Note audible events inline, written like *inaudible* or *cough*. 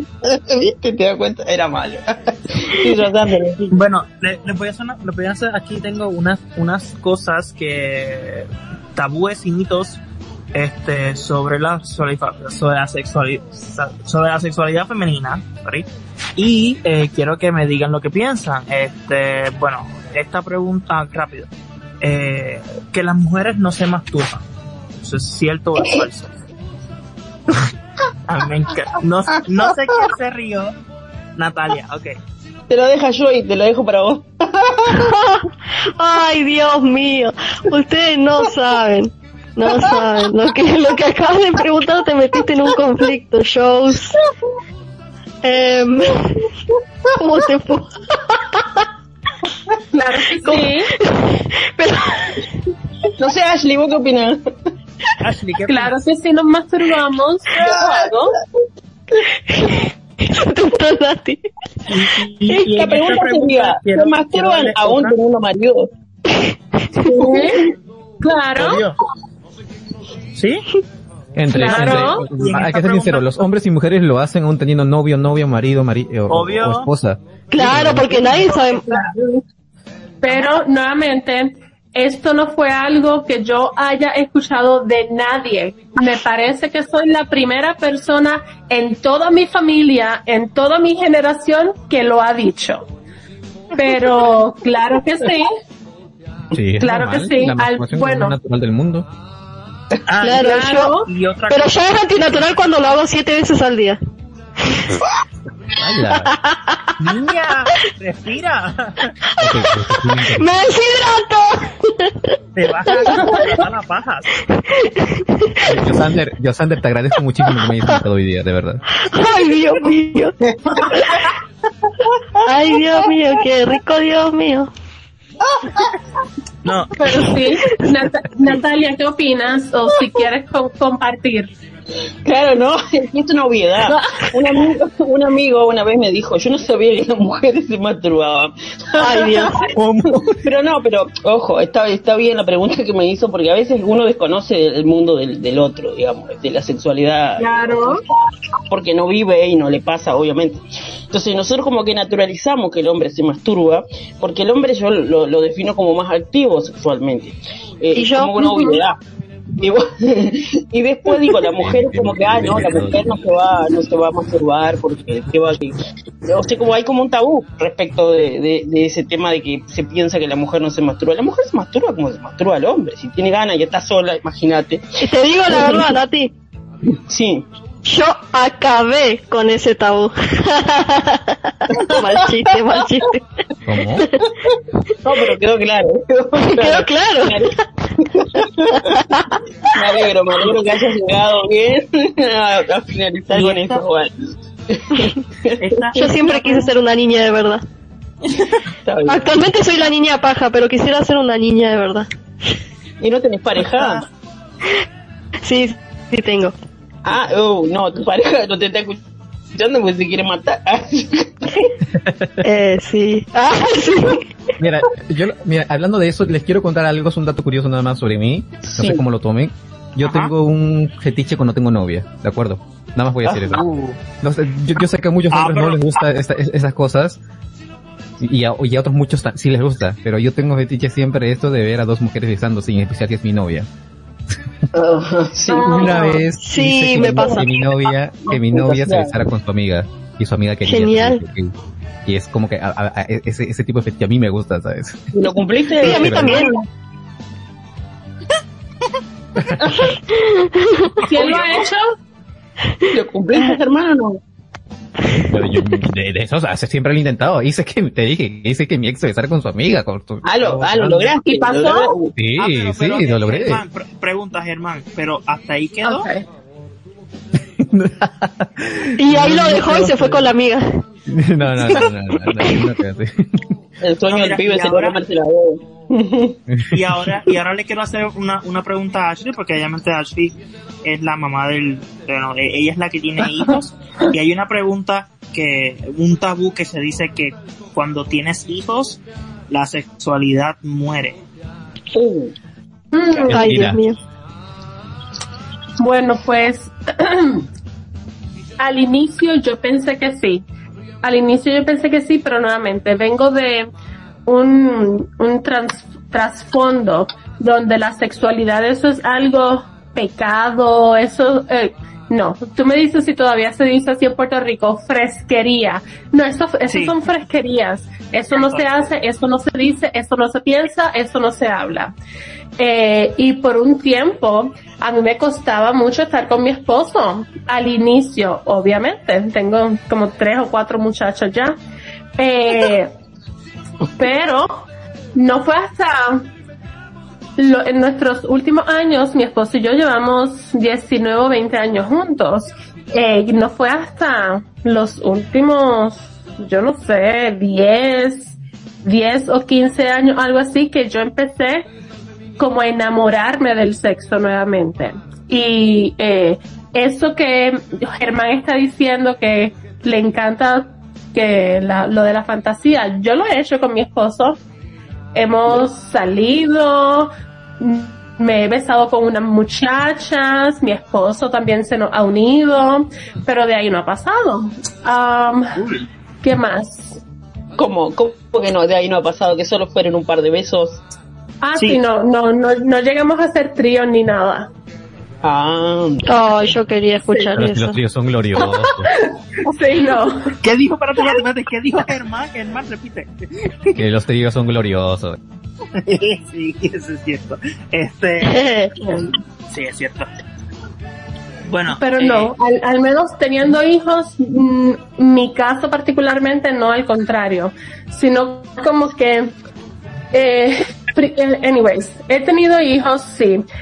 *laughs* ¿Viste? ¿Te das cuenta? Era malo. *laughs* Bueno, le, les voy a hacer, una- les voy a hacer aquí tengo unas, unas cosas que, tabúes y mitos, este, sobre la, sobre, sobre la sexualidad, sobre la sexualidad femenina, sorry. Y, eh, quiero que me digan lo que piensan. Este, bueno, esta pregunta, rápido. Eh, que las mujeres no se masturban. ¿Eso es cierto o es falso? *laughs* No, no sé quién se rió. Natalia, ok. Te lo deja yo y te lo dejo para vos. *laughs* Ay, Dios mío. Ustedes no saben. No saben. Lo que, lo que acabas de preguntar te metiste en un conflicto, shows. Em, ¿Cómo te fue? Claro que sí. Pero, No sé, Ashley, ¿vos qué opinas? Ashley, ¿qué Claro que si nos masturbamos. Nati. Y, y La pregunta sería, ¿se masturban aún teniendo marido? *laughs* ¿Sí? Claro. ¿Sí? Entre, Claro. entre- Y hay que ser sincero, los hombres y mujeres lo hacen aún teniendo novio, novia, marido, marido o, o esposa. Claro, porque nadie sabe. Pero nuevamente, esto no fue algo que yo haya escuchado de nadie. Me parece que soy la primera persona en toda mi familia, en toda mi generación, que lo ha dicho. Pero claro que sí. Sí, Claro que normal, sí, La al- bueno. natural del mundo. Ah, Claro, Claro. y otra Pero cosa. ya es antinatural cuando lo hago siete veces al día. Niña, respira. ¡Me deshidrato! Te vas a te van a pajas. Yosander, Yosander, te agradezco muchísimo que me hayas invitado hoy día, de verdad. Ay, Dios mío. Ay, Dios mío, qué rico, Dios mío. No, Pero sí, Nat- Natalia, ¿qué opinas? O si quieres co- compartir. Claro, no, *laughs* es una obviedad. Un amigo, un amigo una vez me dijo, yo no sabía que las mujeres se masturbaban. Ay, Dios. *laughs* Pero no, pero ojo, está, está bien la pregunta que me hizo porque a veces uno desconoce el mundo del, del otro, digamos, de la sexualidad, Claro. porque no vive y no le pasa, obviamente. Entonces nosotros como que naturalizamos que el hombre se masturba, porque el hombre yo lo, lo defino como más activo sexualmente. Eh, Y yo- como una obviedad. Y, bueno, *laughs* y después digo, la mujer es como que, ah, no, la mujer no se va, no se va a masturbar porque, ¿qué va a decir? O sea, como hay como un tabú respecto de, de, de ese tema de que se piensa que la mujer no se masturba. La mujer se masturba como se masturba el hombre. Si tiene ganas y está sola, imagínate. Te digo la verdad, Nati. Sí. Yo acabé con ese tabú. *laughs* mal chiste, mal chiste. ¿Cómo? No, pero quedó claro. *laughs* Quedó Quedó claro. Me alegro, me alegro que hayas llegado bien a, a finalizar con esta- esto, Juan. *laughs* Yo siempre quise ser una niña de verdad. Actualmente soy la niña paja, pero quisiera ser una niña de verdad. ¿Y no tenés pareja? Sí, sí tengo. Ah, oh, no, tu pareja no te está escuchando porque se quiere matar. *laughs* Eh, sí. Ah, sí. Mira, yo, mira, hablando de eso, les quiero contar algo, es un dato curioso nada más sobre mí, no Sí. sé cómo lo tomen. Yo Ajá. tengo un fetiche cuando tengo novia, ¿de acuerdo? Nada más voy a decir eso. Uh, No sé, yo, yo sé que a muchos Ah, hombres pero- no les gusta esta- es- esas cosas. Y a, y a otros muchos sí les gusta, pero yo tengo fetiche siempre esto de ver a dos mujeres besándose, y en especial si es mi novia. *laughs* sí. Una vez Sí, hice que, me mi- pasa. que mi novia, que mi novia se besara con su amiga y su amiga quería. Genial. Y, y es como que a- a- a- ese, ese tipo de fetiche a mí me gusta, ¿sabes? ¿Lo cumpliste? Sí, a mí también. ¿Quién *laughs* lo ha hecho? ¿Lo cumpliste, hermano, o no? Pero yo, de, de eso, o sea, siempre lo he intentado. Hice que, te dije, hice que mi ex se besara con su amiga. Con su, Ah, lo, ah, lo lograste. ¿Y pasó? Sí, ah, pero- pero, sí, lo logré. Germán, pre- pregunta Germán, pero hasta ahí quedó. Ok. *laughs* Y ahí lo dejó y se fue con la amiga. No, no, no, no, no. El sueño del pibe se ahora- lo. *laughs* Y ahora, y ahora le quiero hacer una, una pregunta a Ashley, porque obviamente Ashley es la mamá del, bueno, e- ella es la que tiene hijos, y hay una pregunta que, un tabú que se dice que cuando tienes hijos, la sexualidad muere. Uh, Mm, Ay. Dios mío. Bueno, pues *clears throat* al inicio yo pensé que sí. Al inicio yo pensé que sí, pero nuevamente vengo de un, un trans- trasfondo donde la sexualidad eso es algo pecado, eso eh, no. Tú me dices si todavía se dice así en Puerto Rico, fresquería. No, eso, eso Sí. son fresquerías. Eso no se hace, eso no se dice, eso no se piensa, eso no se habla. Eh, y por un tiempo a mí me costaba mucho estar con mi esposo. Al inicio, obviamente, tengo como tres o cuatro muchachos ya. Eh, *laughs* pero no fue hasta en nuestros últimos años, mi esposo y yo llevamos 19 o 20 años juntos. Eh, y no fue hasta los últimos, yo no sé, 10, 10 o 15 años, algo así, que yo empecé como a enamorarme del sexo nuevamente. Y eh, eso que Germán está diciendo que le encanta que la- lo de la fantasía, yo lo he hecho con mi esposo. Hemos salido, me he besado con unas muchachas, mi esposo también se nos ha unido, pero de ahí no ha pasado. Um, ¿Qué más? ¿Cómo? ¿Cómo que no? De ahí no ha pasado, que solo fueron un par de besos. Ah, Sí. sí, no, no, no, no llegamos a hacer trío ni nada. Ah, Ay, yo quería escuchar Los, eso. los tríos son gloriosos. *laughs* Sí, no. ¿Qué dijo? Espérate, espérate, ¿qué dijo Germán? Germán, repite. que los tríos son gloriosos. *laughs* sí, eso es cierto. Este, *laughs* sí, es cierto. Bueno, Pero eh, no, al, al menos teniendo hijos, mm, mi caso particularmente no al contrario, sino como que, eh, *laughs* eh, anyways, he tenido hijos, sí,